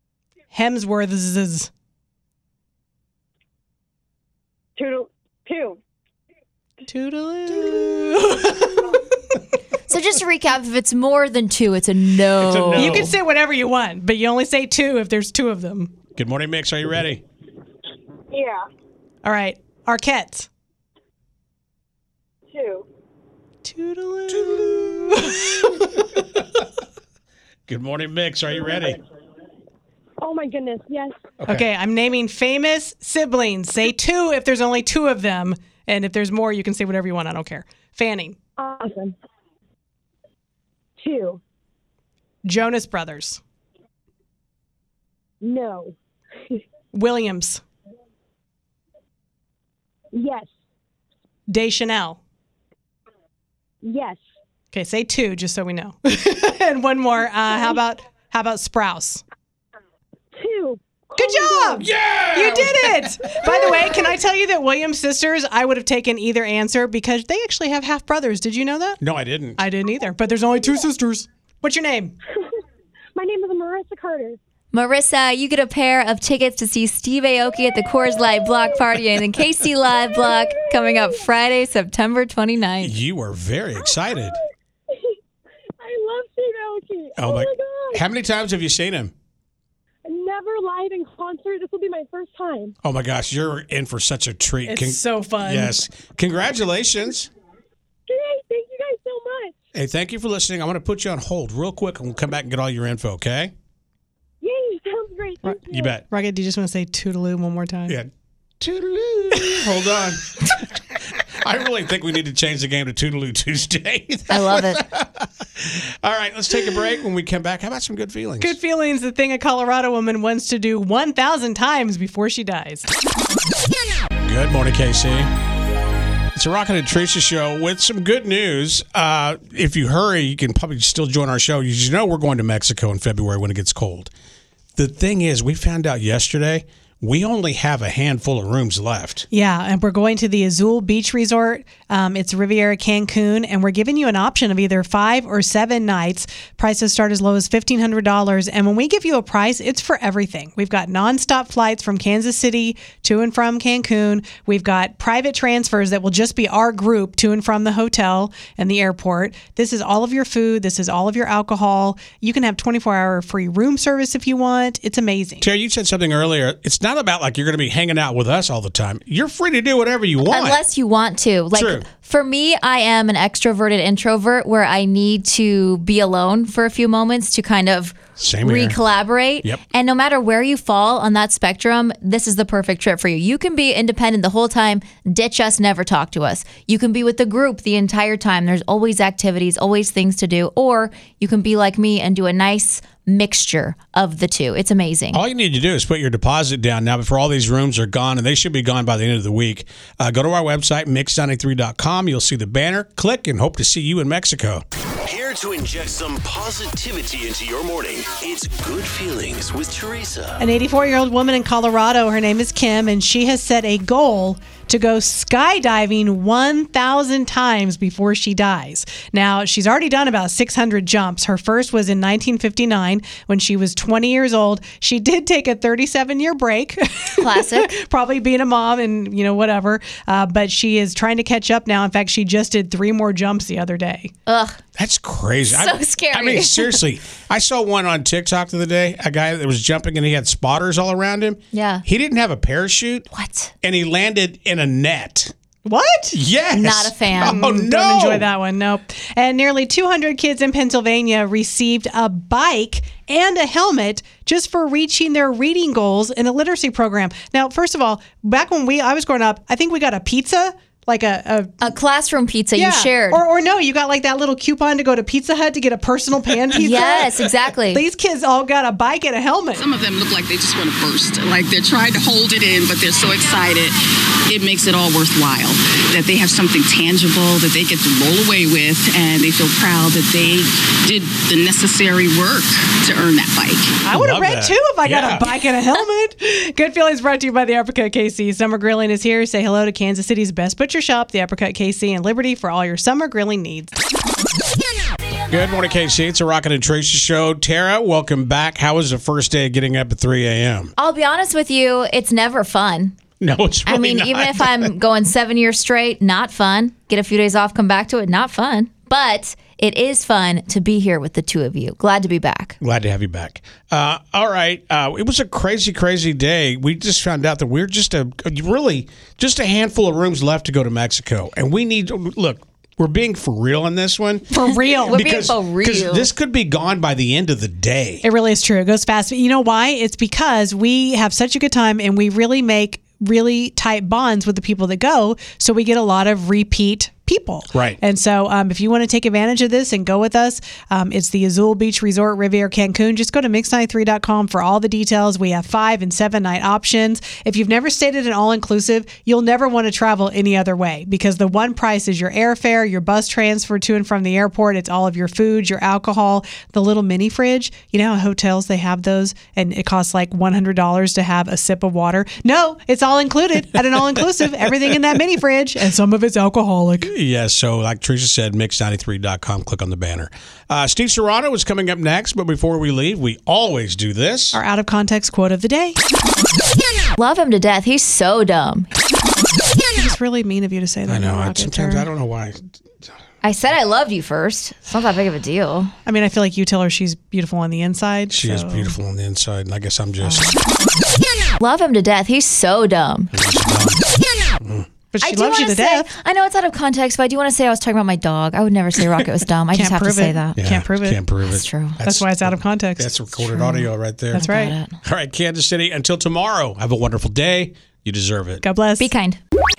Hemsworths. Two. Two. Toodaloo. So just to recap, if it's more than two, it's a no. It's a no. You can say whatever you want, but you only say two if there's two of them. Good morning, Mix. Are you ready? Yeah. All right. Arquette. Two. Good morning, Mix. Are you ready? Oh my goodness. Yes. Okay. I'm naming famous siblings. Say two if there's only two of them. And if there's more, you can say whatever you want. I don't care. Fanning. Awesome. Two. Jonas Brothers. No. Williams. Yes. Deschanel. Yes. Okay, say two just so we know. and one more. Uh, how about how about Sprouse? Two. Good job! Yeah! You did it! By the way, can I tell you that Williams sisters, I would have taken either answer because they actually have half brothers. Did you know that? No, I didn't. I didn't either, but there's only two sisters. What's your name? My name is Marissa Carter. Marissa, you get a pair of tickets to see Steve Aoki at the Coors Light Block Party and the KC Live Block coming up Friday, September 29th. You are very oh excited. I love Steve Aoki. Oh, Oh, my! my god. How many times have you seen him? Never live in concert. This will be my first time. Oh my gosh, you're in for such a treat. It's so fun. Yes. Congratulations. Great. Thank you guys so much. Hey, thank you for listening. I'm going to put you on hold real quick and we'll come back and get all your info, okay? Yay. Sounds great. Thank you. You bet. Rocket, do you just want to say toodaloo one more time? Yeah. Toodaloo. Hold on. I really think we need to change the game to Toodaloo Tuesday. I love it. all right, let's take a break. When we come back, how about some good feelings? Good feelings, the thing a Colorado woman wants to do 1,000 times before she dies. Good morning, KC. It's a Rocket and Teresa show with some good news. Uh, if you hurry, you can probably still join our show. You know we're going to Mexico in February when it gets cold. The thing is, we found out yesterday we only have a handful of rooms left. Yeah, and we're going to the Azul Beach Resort. Um, it's Riviera Cancun, and we're giving you an option of either five or seven nights. Prices start as low as $1,500. And when we give you a price, it's for everything. We've got nonstop flights from Kansas City to and from Cancun. We've got private transfers that will just be our group to and from the hotel and the airport. This is all of your food, this is all of your alcohol. You can have 24 hour free room service if you want. It's amazing. Terry, you said something earlier. It's not about like you're going to be hanging out with us all the time. You're free to do whatever you want. Unless you want to. Like True. for me, I am an extroverted introvert where I need to be alone for a few moments to kind of Same re-collaborate. Yep. And no matter where you fall on that spectrum, this is the perfect trip for you. You can be independent the whole time, ditch us, never talk to us. You can be with the group the entire time. There's always activities, always things to do. Or you can be like me and do a nice mixture of the two. It's amazing. All you need to do is put your deposit down now before all these rooms are gone, and they should be gone by the end of the week. Uh, go to our website, mix93.com. You'll see the banner. Click and hope to see you in Mexico. Here to inject some positivity into your morning. It's Good Feelings with Teresa. An 84 year old woman in Colorado, her name is Kim, and she has set a goal to go skydiving 1,000 times before she dies. Now, she's already done about 600 jumps. Her first was in 1959 when she was 20 years old. She did take a 37 year break. Classic. Probably being a mom and, you know, whatever. Uh, but she is trying to catch up now. In fact, she just did three more jumps the other day. Ugh. That's crazy. So I, scary. I mean, seriously, I saw one on TikTok the other day. A guy that was jumping and he had spotters all around him. Yeah. He didn't have a parachute. What? And he landed in a net. What? Yes. Not a fan. Oh, Mm, no. Don't enjoy that one. Nope. And nearly 200 kids in Pennsylvania received a bike and a helmet just for reaching their reading goals in a literacy program. Now, first of all, back when we I was growing up, I think we got a pizza. Like a, A classroom pizza a you shared. or, or no, you got like that little coupon to go to Pizza Hut to get a personal pan pizza. Yes, exactly. These kids all got a bike and a helmet. Some of them look like they just want to burst. Like they're trying to hold it in, but they're so excited. It makes it all worthwhile. That they have something tangible that they get to roll away with, and they feel proud that they did the necessary work to earn that bike. I would have read that. too if I Yeah. got a bike and a helmet. Good feelings brought to you by the Uppercut KC. Summer Grilling is here. Say hello to Kansas City's best butcher shop, the Uppercut KC and Liberty, for all your summer grilling needs. Good morning, KC. It's a Rocket and Tracy show. Tara, welcome back. How was the first day of getting up at 3 a.m.? I'll be honest with you, it's never fun. No, it's really I mean, not. even if I'm going seven years straight, not fun. Get a few days off, come back to it, not fun. But it is fun to be here with the two of you. Glad to be back. Glad to have you back. Uh, all right. Uh, it was a crazy, crazy day. We just found out that we're just a really just a handful of rooms left to go to Mexico, and we need look. We're being for real on this one. For real. We're being for because real. this could be gone by the end of the day. It really is true. It goes fast. But you know why? It's because we have such a good time and we really make really tight bonds with the people that go. So we get a lot of repeat people. Right. And so um, if you want to take advantage of this and go with us, um, it's the Azul Beach Resort Riviera Cancun. Just go to mix93.com for all the details. We have five and seven night options. If you've never stayed at an all inclusive, you'll never want to travel any other way because the one price is your airfare, your bus transfer to and from the airport. It's all of your food, your alcohol, the little mini fridge. You know, how hotels, they have those and it costs like $100 to have a sip of water. No, it's all included at an all inclusive, everything in that mini fridge, and some of it's alcoholic. Yes. so like Teresa said, mix93.com. Click on the banner. Uh, Steve Serrano is coming up next, but before we leave, we always do this. Our out of context quote of the day. Love him to death. He's so dumb. It's really mean of you to say that. I know. I, sometimes I don't know why. I said I loved you first. It's not that big of a deal. I mean, I feel like you tell her she's beautiful on the inside. She is beautiful on the inside, and I guess I'm just. Love him to death. He's so dumb. But she I do loves you wanna say, death. I know it's out of context, but I do want to say I was talking about my dog. I would never say Rocket was dumb. I just Can't have to prove say it. that. Yeah, Can't prove it. Can't prove it. That's true. That's why it's out of context. That's recorded audio right there. That's right. All right, Kansas City. Until tomorrow, have a wonderful day. You deserve it. God bless. Be kind.